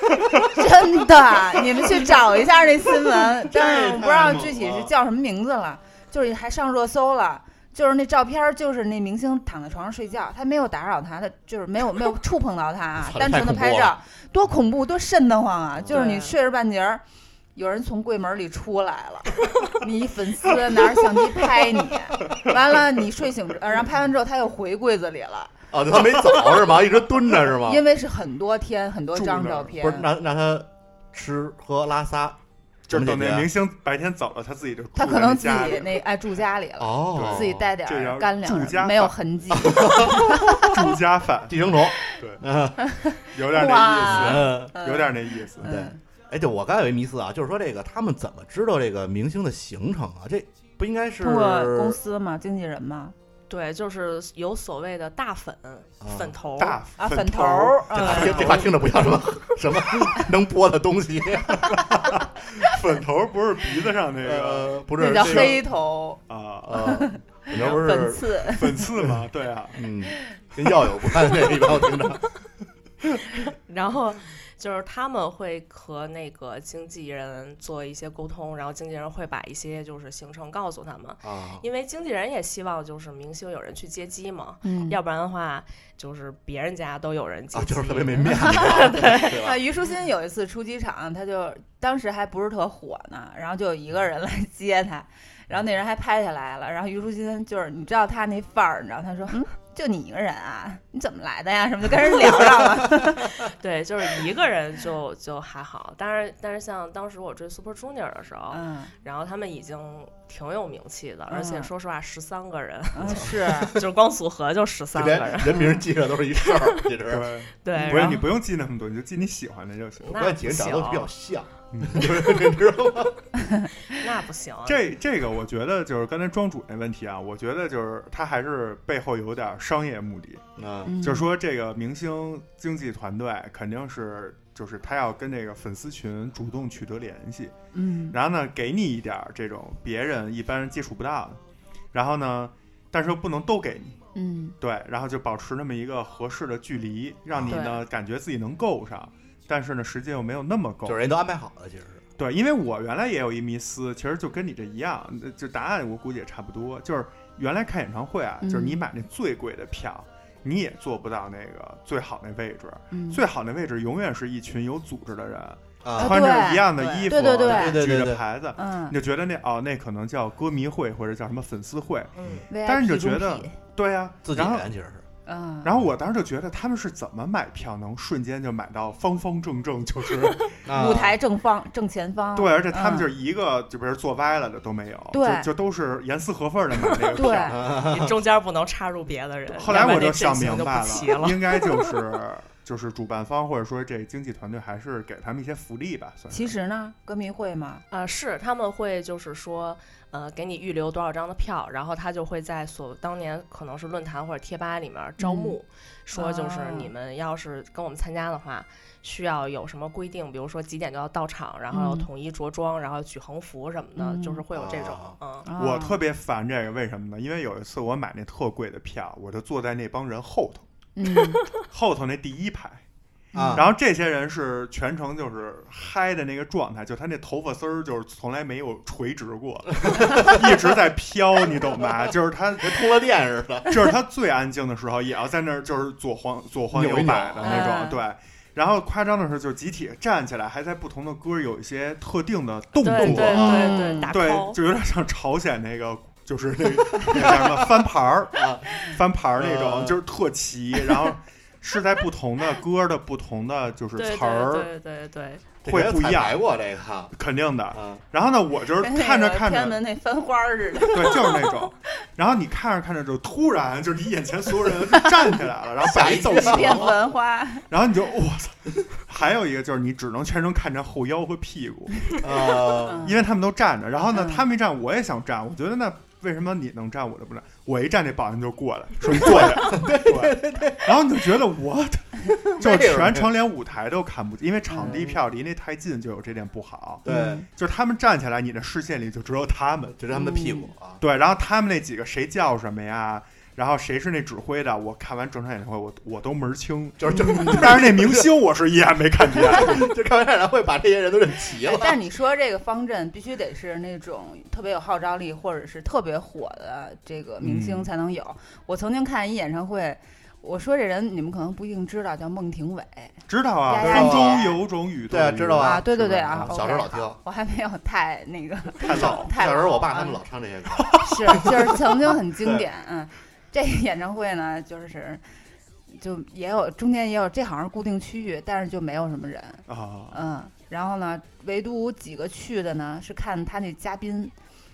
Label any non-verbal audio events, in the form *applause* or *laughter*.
真的，你们去找一下那新 *laughs* 闻，但是我不知道具体是叫什么名字了，就是还上热搜了。就是那照片儿，就是那明星躺在床上睡觉，他没有打扰他，他就是没有没有触碰到他啊 *laughs* 操，单纯的太恐拍怖照，多恐怖，多瘆得慌啊！就是你对睡着半截儿，有人从柜门里出来了， *laughs* 你一粉丝拿着相机拍你，完了你睡醒之，呃然后拍完之后他又回柜子里了，啊，他没走是吗？一直蹲着是吗？因为是很多天很多住张那儿照片，不是让让他吃喝拉撒，就是怎等么解那决明星白天走了，他自己就他住可在能那自家己里那爱住家里了，哦，自己带点这叫儿干住家粮，没有饭痕迹。住家饭，寄生虫，对，嗯有点那嗯，意思，有点那意思。对嗯。哎，对，我刚才有一迷思啊，就是说这个他们怎么知道这个明星的行程啊？这不应该是通过公司嘛，经纪人嘛，对，就是有所谓的大粉、啊粉头，大啊，粉粉头儿儿，嗯 *laughs* 这这话听着不像什么什么能播的东 *laughs* 西，粉头儿不是鼻子上那个呃，不是那叫这个黑头，啊呃，你要不 *laughs* 粉是刺，粉刺嘛？对啊，嗯，跟药有关这一般我听着，然后就是他们会和那个经纪人做一些沟通，然后经纪人会把一些就是行程告诉他们， *laughs* 啊，因为经纪人也希望就是明星有人去接机嘛，嗯要不然的话就是别人家都有人接啊，机，就是特别没面子啊，对吧啊，？虞书欣有一次出机场，她就当时还不是特火呢，然后就有一个人来接她，然后那人还拍下来了，然后虞书欣就是你知道她那范儿，你知道她说嗯，就你一个人啊，你怎么来的呀？什么就跟人聊上 *laughs* 了，对，就是一个人就就还好，但是但是像当时我追 Super Junior 的时候， *laughs* 嗯，然后他们已经挺有名气的，而且嗯说实话，十三个人，嗯是， *laughs* 就是光组合就十就三个连人，人名记着都是一事儿，其 *laughs* 对实。吧，对，不是然你后嗯不用记那么多，你就记你喜欢的就行我。那发现几个人长得都比较像，你知道吗？那不行，这这个我觉得就是刚才庄主那问题啊，我觉得就是他还是背后有点商业目的，啊，嗯就是说这个明星经纪团队肯定是就是他要跟这个粉丝群主动取得联系，嗯然后呢给你一点儿这种别人一般人接触不到的，然后呢，但是又不能都给你，嗯对，然后就保持那么一个合适的距离，让你呢感觉自己能够上，但是呢时间又没有那么够就是。人都安排好了，其实是对，因为我原来也有一迷思，其实就跟你这一样，呃就答案我估计也差不多。就是原来看演唱会啊，嗯就是你买那最贵的票，你也坐不到那个最好那位置。嗯，最好那位置永远是一群有组织的人，啊，穿着一样的对衣服，对对对对对举对着牌子，嗯你，就觉得那哦，那可能叫歌迷会或者叫什么粉丝会。嗯，但是你就 VIP 觉得中体，对呀、自己然后人其实是嗯，然后我当时就觉得他们是怎么买票能瞬间就买到方方正正，就是 *laughs* 啊舞台正方正前方，对，而且他们嗯就是一个就比如坐歪了的都没有，对就就都是严丝合缝的买那个对票。你中间不能插入别的人。后来要不我然这想阵型明就白不齐了，应该就是就是主办方或者说这经纪团队还是给他们一些福利吧，算是。其实呢，歌迷会嘛，啊、是他们会就是说，呃，给你预留多少张的票，然后他就会在所当年可能是论坛或者贴吧里面招募，说就是嗯啊你们要是跟我们参加的话，需要有什么规定，比如说几点就要到场，然后要嗯统一着装，然后举横幅什么的，嗯就是会有这种，嗯。啊我特别烦这个，为什么呢？因为有一次我买那特贵的票，我就坐在那帮人后头，嗯后头那第一排。啊，然后这些人是全程就是嗨的那个状态，就他那头发丝儿就是从来没有垂直过， *laughs* 一直在飘，你懂吧？就是他，跟通了电似的。这是他最安静的时候，也要在那儿就是左晃左晃右摆的那扭一扭种，对。然后夸张的是，就集体站起来，还在不同的歌有一些特定的动作，对对对对，嗯打 call 对，就有点像朝鲜那个，就是那那叫什么翻牌儿啊，翻牌儿那呃种，就是特齐，然后是在不同的歌的不同的就是对对词儿对对对，会不一样来，过这个肯定的。啊，然后呢，我就是哎 *laughs* 跟那看着个看天着安，*laughs* 门那翻花儿似的，对，就是那种。然后你看着看着，就突然就是你眼前所有人都站起来了，然后吓摆一一跳走啊形，变繁花，然后你就我操。还有一个就是你只能全程看着后腰和屁股，呃，因为他们都站着。然后呢嗯，他们一站，我也想站。我觉得那为什么你能站，我就不站？我一站，那保安就过 *laughs* 来说你坐下。对对对。然后你就觉得 *laughs* 我，就是全程连舞台都看不见，因为场地票离那太近，就有这点不好。对，就是他们站起来，你的视线里就只有他们。就是他们的屁股啊，对，然后他们那几个谁叫什么呀？然后谁是那指挥的？我看完整场演唱会，我我都门儿清。就是就是，但是那明星我是一眼没看见。 *laughs* 就看完展览会把这些人都认齐哎了。但是你说这个方阵必须得是那种特别有号召力或者是特别火的这个明星嗯才能有。我曾经看一演唱会，我说这人你们可能不一定知道，叫孟庭苇 *laughs* 知道啊，呀呀风中呀有种雨对啊中知无道啊啊，对对对是吧啊，小时候 OK，老听好我还没有太那 *laughs* 个，看到 *laughs* *laughs* 太小时候我爸老他们了老唱这些歌，是就是曾经很 *laughs* 经典，嗯，这个演唱会呢就是。就也有中间也有，这好像是固定区域，但是就没有什么人，啊，嗯，然后呢，唯独几个去的呢是看他那嘉宾，